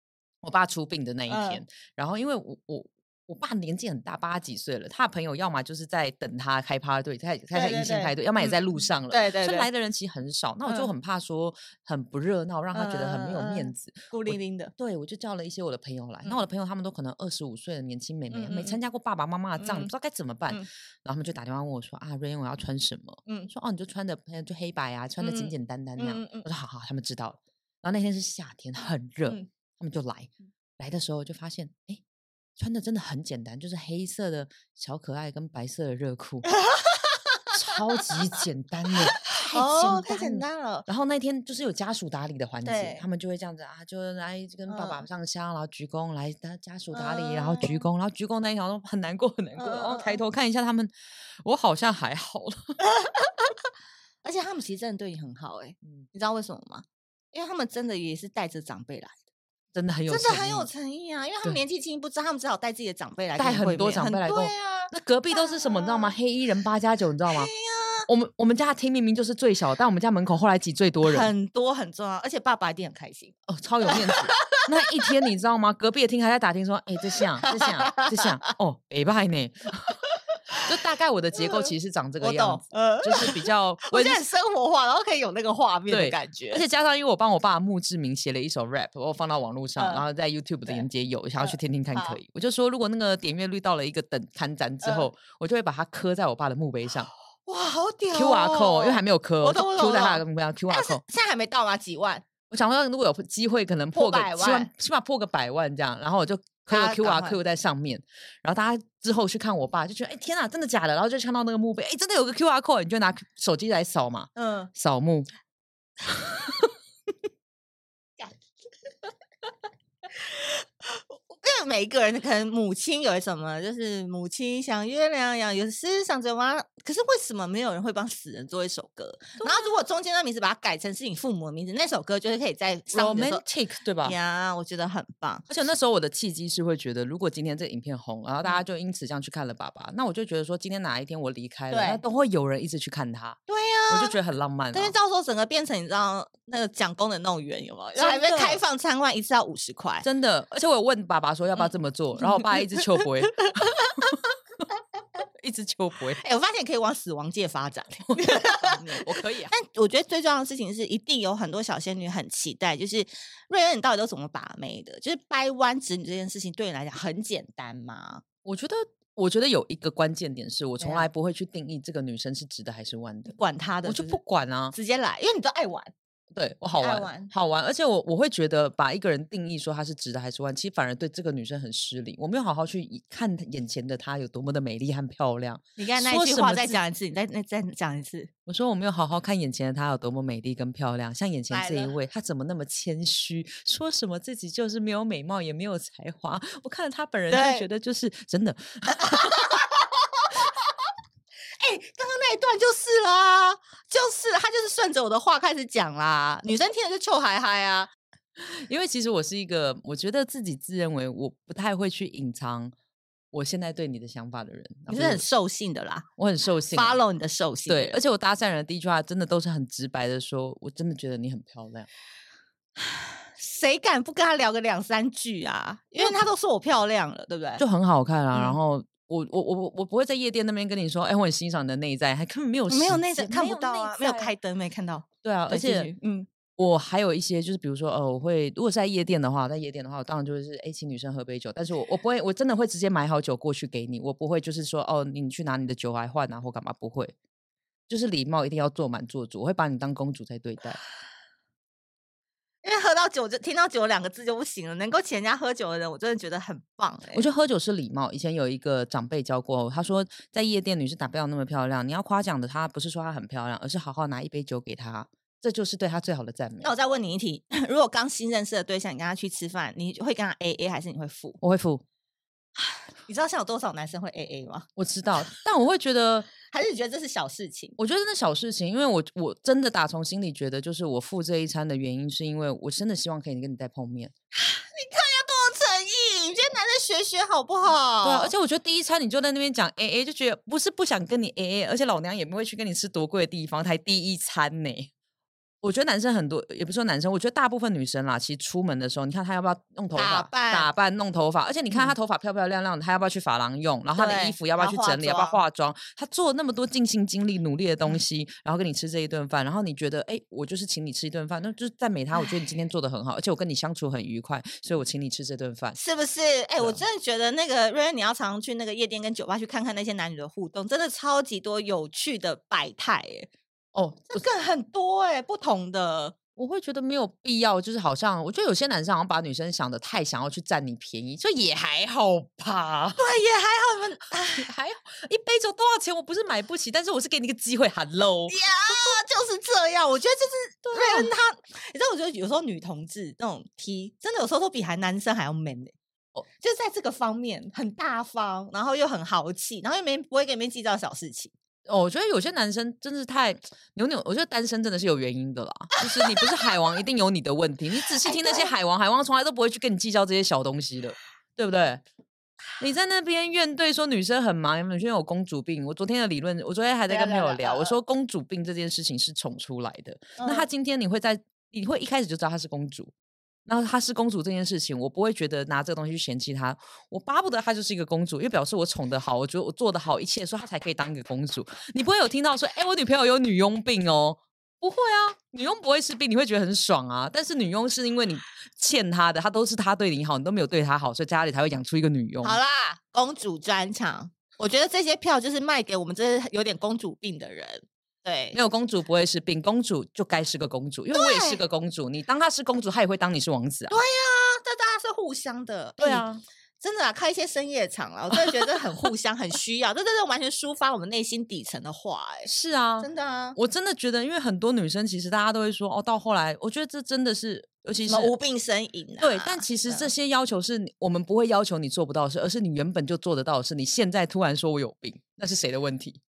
我爸出殡的那一嗯天，然后因为我我。我爸年纪很大，八十几岁了。他的朋友要么就是在等他开趴队，他他在对迎对新对派对，要么也在路嗯上了。对对所以对来的人其实很少。那我就嗯很怕说很不热闹，让他觉得很没有嗯嗯面嗯子。孤零零的，对，我就叫了一些我的朋友来。那嗯我的朋友他们都可能二十五岁的年轻妹妹，嗯没嗯参加过爸爸妈妈的葬，嗯不知道该怎么办。嗯然后他们就打电话问我说：“啊，瑞恩，我要穿什么？”嗯说哦，你就穿的就黑白啊，穿的简嗯简单单那样。嗯嗯我说好好，他们知道了。然后那天是夏天，很热，嗯他们就来。来的时候就发现，哎，穿的真的很简单，就是黑色的小可爱跟白色的热裤，超级简 单的，哦，太太简简单了。单了，然后那天就是有家属打理的环节对，他们就会这样子啊，就来跟爸爸嗯上香，然后鞠躬，来家家属打理，然后鞠躬，然后鞠躬那一条都很难过，很难过。然后嗯嗯嗯抬头看一下他们，我好像还好了。而且他们其实真的对你很好哎，嗯，你知道为什么吗？因为他们真的也是带着长辈来，真的很有，真的很有。诚意啊！因为他对们年纪轻，不知道他们只好带自己的长辈来跟带你很会多面长很辈来跟对我啊，那隔壁都是什么，你知道吗？啊黑衣人八加九，你知道吗？我们我们家的厅明明就是最小，但我们家门口后来挤最多人，很多很重要，而且爸爸一定很开心。哦，超有面子。那一天你知道吗？隔壁的厅还在打听说，哎、这像这像这像，哦，北派呢？ 就大概我的结构其实是长这个我样懂子，，呃，就是比较 我温觉得很生活化，然后可以有那个画面对的感觉，而且加上，因为我帮我爸墓志铭写了一首 rap，我放到网络上，嗯然后在 YouTube 的对嗯连接有，想要去听听看好可以。我就说，如果那个点阅率到了一个等刊展之嗯后，我就会把它刻在我爸的墓碑上哇，好屌、哦、 ，Q R code，因为还没有刻哦，我就懂我 Q 懂在我他的懂墓碑上 Q R 但是 code。现在还没到吗？几万？我想说，如果有机会，可能破破个百起码万起码破个百万这样，然后我就刻大个家 Q 赶 R 快 Q 在上面，然后大家之后去看我爸，就觉得哎、天哪，真的假的？然后就看到那个墓碑，哎、真的有个 Q R code，你就拿手机来扫嘛，嗯，扫墓。因为这每一个人的可能母亲有什么，就是母亲像月亮一样，有时想着妈。可是为什么没有人会帮死人做一首歌？然后如啊果中间的名字把它改成是你父母的名字，那首歌就是可以在上面的时 romantic 对吧候呀，我觉得很棒。而且那时候我的契机是会觉得，如果今天这影片红，然后嗯大家就因此这样去看了爸爸，那我就觉得说，今天哪一天我离开了，对那都会有人一直去看他，对呀、我就觉得很浪漫、但是啊。到时候整个变成你知道那个讲功的那种园有没有？然后还被真的开放参观一次要五十块，真的，而且我有问爸爸说要不要这么做，然后我爸一直求不会， 一直求不会，哎、我发现可以往死亡界发 展。 我可以啊。但我觉得最重要的事情是，一定有很多小仙女很期待，就是瑞恩，你到底都怎么把妹的？就是掰弯直女这件事情，对你来讲很简单吗？我觉得，我觉得有一个关键点是我怎从样来不会去定义这个女生是直的还是弯的，管他的，我就是不是管啊。直接来，因为你都爱玩。对我好爱玩，玩好玩，而且我我会觉得把一个人定义说他是直的还是弯，其实反而对这个女生很失礼。我没有好好去以看她眼前的她有多么的美丽和漂亮。你刚才那说一句什话么再字讲一次，你再那再讲一次。我说我没有好好看眼前的她有多么美丽跟漂亮，像眼前来这一了位，她怎么那么谦虚，说什么自己就是没有美貌也没有才华。我看了她本人对就觉得就是真的，哎、刚刚那一段就是啦，就是他就是顺着我的话开始讲啦，女生听了就臭嗨嗨啊。因为其实我是一个，我觉得自己自认为我不太会去隐藏我现在对你的想法的人。啊你不是很兽性的啦我很受性啊，follow 你的兽性的对，人。而且我搭讪人的第一句话真的都是很直白的说，我真的觉得你很漂亮。谁敢不跟他聊个两三句啊？因为他都说我漂亮了，对不对？就很好看啊。嗯然后我我我我我不会在夜店那边跟你说，哎，我很欣赏你的内在，还根本没有没有时内在间看不到啊，没有。内开在灯没看到。对啊，而对继且续嗯，我还有一些就是比如说，呃，我会如果是在夜店的话，在夜店的话，我当然就是哎请女生喝杯酒，但是我我不会，我真的会直接买好酒过去给你，我不会就是说哦你去拿你的酒来换啊或干嘛，不会。就是礼貌一定要做满做足，我会把你当公主在对待。因为喝到酒就听到酒两个字就不行了，能够请人家喝酒的人，我真的觉得很棒哎、我觉得喝酒是礼貌。以前有一个长辈教过我，他说在夜店女生打扮要那么漂亮，你要夸奖的她不是说她很漂亮，而是好好拿一杯酒给她，这就是对她最好的赞美那。我再问你一题： 如果刚新认识的对象，你跟他去吃饭，你会跟他 A A 还是你会付？我会付，你知道现在有多少男生会 A A 吗？我知道，但我会觉得，还是你觉得这是小事情？我觉得那小事情，因为我我真的打从心里觉得，就是我付这一餐的原因，是因为我真的希望可以跟你再碰面。多诚意，你这些男生学学好不好？对啊，而且我觉得第一餐你就在那边讲 A A，就觉得不是不想跟你 A A，而且老娘也不会去跟你吃多贵的地方，才第一餐呢、我觉得男生很多，也不是说男生，我觉得大部分女生啦，其实出门的时候，你看她要不要弄头发、打扮弄头发，而且你看她头发漂漂亮亮的，她要不要去发廊用，然后她的对衣服要不要要去化整理，要不要妆化妆，她做了那么多尽心尽力努力的东西，然后跟你吃这一顿饭，然后你觉得，哎、我就是请你吃一顿饭，那就是赞美她，我觉得你今天做的很好，而且我跟你相处很愉快，所以我请你吃这顿饭。是不是？哎、我真的觉得那个瑞恩，你要常常去那个夜店跟酒吧去看看那些男女的互动，真的超级多有趣的百态、哎，哦，这更很多哎、不同的。我会觉得没有必要，就是好像我觉得有些男生好像把女生想的太想要去占你便宜，就也还好吧，对，也还好，你们啊，也 还好。一杯酒多少钱？我不是买不起，但是我是给你一个机会，hello。就是这样。我觉得就是啊瑞恩他，你知道，我觉得有时候女同志那种 T，真的有时候都比还男生还要 man 哎、哦就在这个方面很大方，然后又很豪气，然后又没不会跟你们计较小事情。哦，我觉得有些男生真是太扭扭，我觉得单身真的是有原因的啦，就是你不是海王，一定有你的问题。你仔细听那些海王，海王从来都不会去跟你计较这些小东西的，对不对？你在那边怨对说女生很忙，女生有公主病。我昨天的理论，我昨天还在聊跟朋聊友聊聊，嗯我说公主病这件事情是宠出来的。那她嗯今天你会在，你会一开始就知道她是公主。然后她是公主这件事情，我不会觉得拿这个东西去嫌弃她，我巴不得她就是一个公主，因为表示我宠得好，我觉得我做得好，一切，所以她才可以当一个公主。你不会有听到说，哎、我女朋友有女佣病哦，不会啊，女佣不会是病，你会觉得很爽啊。但是女佣是因为你欠她的，她都是她对你好，你都没有对她好，所以家里才会养出一个女佣。好啦，公主专场，我觉得这些票就是卖给我们这些有点公主病的人。对没，有公主不会是病，公主就该是个公主，因为我也是个公主。你当她是公主，她也会当你是王子啊。这大家是互相的，对哎啊，真的啊，开一些深夜场啦，我真的觉得很互相，很需要，这真的完全抒发我们内心底层的话、哎， 是啊，真的啊，我真的觉得，因为很多女生其实大家都会说，哦，到后来，我觉得这真的是尤其什是么无病呻吟、啊？对，但其实这嗯些要求是你我们不会要求你做不到的事，而是你原本就做得到的事。你现在突然说我有病，那是谁的问题？